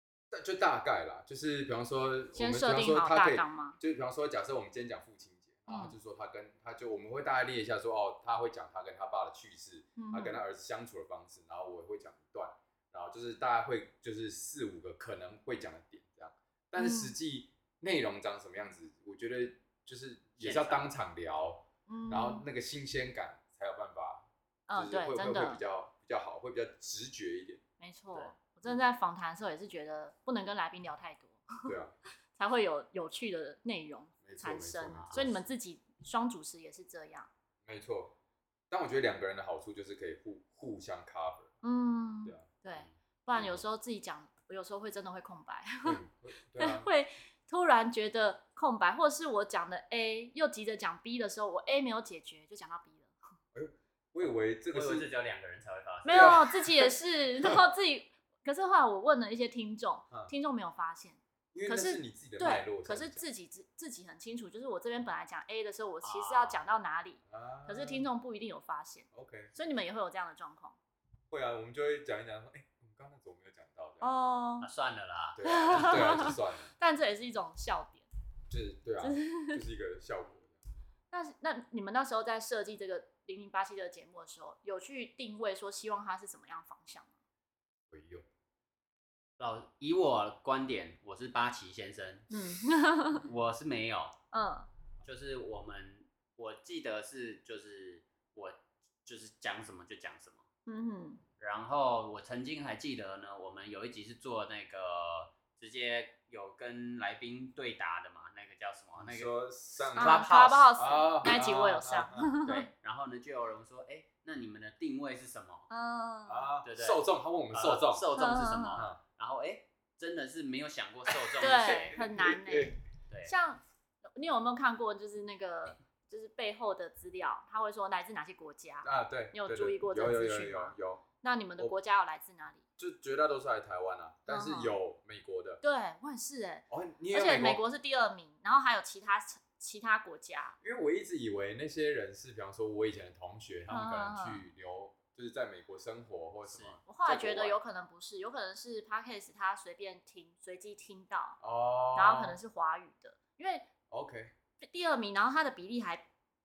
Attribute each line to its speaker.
Speaker 1: 但就大概啦，就是比方说，我们
Speaker 2: 先
Speaker 1: 比
Speaker 2: 设
Speaker 1: 方
Speaker 2: 定
Speaker 1: 说
Speaker 2: 好
Speaker 1: 他
Speaker 2: 大
Speaker 1: 可以
Speaker 2: 纲吗？嗯
Speaker 1: 就是比方说，假设我们今天讲父亲节，然后他就说他跟他就我们会大概列一下说，哦，他会讲他跟他爸的趣事，
Speaker 2: 嗯
Speaker 1: 啊他跟他儿子相处的方式，然后我也会讲一段，然后就是大概会就是四五个可能会讲的点这样，但是
Speaker 2: 嗯
Speaker 1: 实际内容长什么样子，我觉得就是也是要当场聊，
Speaker 2: 嗯
Speaker 1: 然后那个新鲜感才有办法，
Speaker 2: 嗯，
Speaker 1: 就是
Speaker 2: 对，
Speaker 1: 会会
Speaker 2: 真
Speaker 1: 会比
Speaker 2: 的
Speaker 1: 较比较好，会比较直觉一点，
Speaker 2: 没错。
Speaker 3: 对
Speaker 2: 我真的在访谈的时候也是觉得不能跟来宾聊太多，
Speaker 1: 对啊，
Speaker 2: 才会有有趣的内容
Speaker 1: 没错
Speaker 2: 产
Speaker 1: 没错
Speaker 2: 生啊
Speaker 1: 没。错
Speaker 2: 所以你们自己双主持也是这样，
Speaker 1: 没错。但我觉得两个人的好处就是可以互互 相 cover，
Speaker 2: 嗯，
Speaker 1: 对啊
Speaker 2: 不然有时候自己讲，我有时候会真的会空白，，
Speaker 1: 嗯 对啊
Speaker 2: 会突然觉得空白，或者是我讲的 A 又急着讲 B 的时候，我 A 没有解决就讲到 B 了。
Speaker 1: 我以为这
Speaker 3: 我
Speaker 1: 个
Speaker 3: 以为这
Speaker 1: 是
Speaker 3: 只有两个人才会发生，
Speaker 2: 没
Speaker 1: 啊
Speaker 2: 有，自己也是，然后自己。可是后来我问了一些听众
Speaker 1: 嗯，
Speaker 2: 听众没有发现，
Speaker 1: 因为
Speaker 2: 可
Speaker 1: 那
Speaker 2: 是
Speaker 1: 是你自己的脉
Speaker 2: 对，
Speaker 1: 络
Speaker 2: 可
Speaker 1: 才
Speaker 2: 是
Speaker 1: 能讲，
Speaker 2: 自己自自己很清楚，就是我这边本来讲 A 的时候，我其实
Speaker 1: 哦
Speaker 2: 要讲到哪里，
Speaker 1: 啊
Speaker 2: 可是听众不一定有发现，
Speaker 1: OK
Speaker 2: 所以你们也会有这样的状况
Speaker 1: 会啊，我们就会讲一讲说，哎，我们刚刚那怎么没有讲到？这样，
Speaker 2: 哦
Speaker 3: 啊，。算了啦。
Speaker 1: 对啊，就对 啊，就算了，
Speaker 2: 但这也是一种笑点。
Speaker 1: 就是对啊，就是一个效果。
Speaker 2: 那那你们那时候在设计这个零零八七的节目的时候，有去定位说希望它是怎么样方向吗？
Speaker 1: 没用，
Speaker 3: 老以我观点，我是八旗 先生，
Speaker 2: 嗯
Speaker 3: 我是没有，
Speaker 2: 嗯
Speaker 3: 就是我们我记得是就是我就是讲什么就讲什么。
Speaker 2: 嗯
Speaker 3: 然后我曾经还记得呢，我们有一集是做那个直接有跟来宾对答的嘛，那个叫什么？那
Speaker 1: 你
Speaker 3: 个
Speaker 1: 说上
Speaker 2: 哼，
Speaker 3: Clubhouse
Speaker 1: 啊
Speaker 2: 那一集我有
Speaker 1: 啊
Speaker 2: 上，
Speaker 1: 啊
Speaker 3: 对。然后呢，就有人说，哎，那你们的定位是什么？
Speaker 2: 嗯
Speaker 1: 啊，
Speaker 3: 对对
Speaker 1: 受众，他问我们受众
Speaker 3: 呃，受众是什
Speaker 2: 嗯
Speaker 3: 么
Speaker 1: 嗯？
Speaker 3: 然后哎，真的是没有想过受众是谁
Speaker 2: 对，。很难呢、
Speaker 3: 对，
Speaker 2: 像你有没有看过，就是那个就是背后的资料，他会说来自哪些国家？
Speaker 1: 啊，对，
Speaker 2: 你有
Speaker 1: 对
Speaker 2: 注
Speaker 1: 对
Speaker 2: 意过这
Speaker 1: 有
Speaker 2: 个
Speaker 1: 有
Speaker 2: 资
Speaker 1: 有
Speaker 2: 讯
Speaker 1: 有
Speaker 2: 吗
Speaker 1: 有，
Speaker 2: 那你们的
Speaker 1: 我
Speaker 2: 国家有来自哪里？
Speaker 1: 就绝大多数来台湾啊，但是
Speaker 2: 嗯
Speaker 1: 有美国的，
Speaker 2: 对，我也是哎、
Speaker 1: 哦，你也
Speaker 2: 而
Speaker 1: 有
Speaker 2: 且
Speaker 1: 美
Speaker 2: 美国是第二名，然后还有其他其他国家，
Speaker 1: 因为我一直以为那些人是，比方说我以前的同学，他们可
Speaker 2: 嗯
Speaker 1: 能去留，就是在美国生活或者什么。
Speaker 2: 我后来
Speaker 1: 在国
Speaker 2: 觉得
Speaker 1: 外
Speaker 2: 有可能不是，有可能是 podcast 他随便听，随机听到，
Speaker 1: 哦，
Speaker 2: 然后可能是华语的，因为
Speaker 1: OK，
Speaker 2: 第二名，然后它的比例还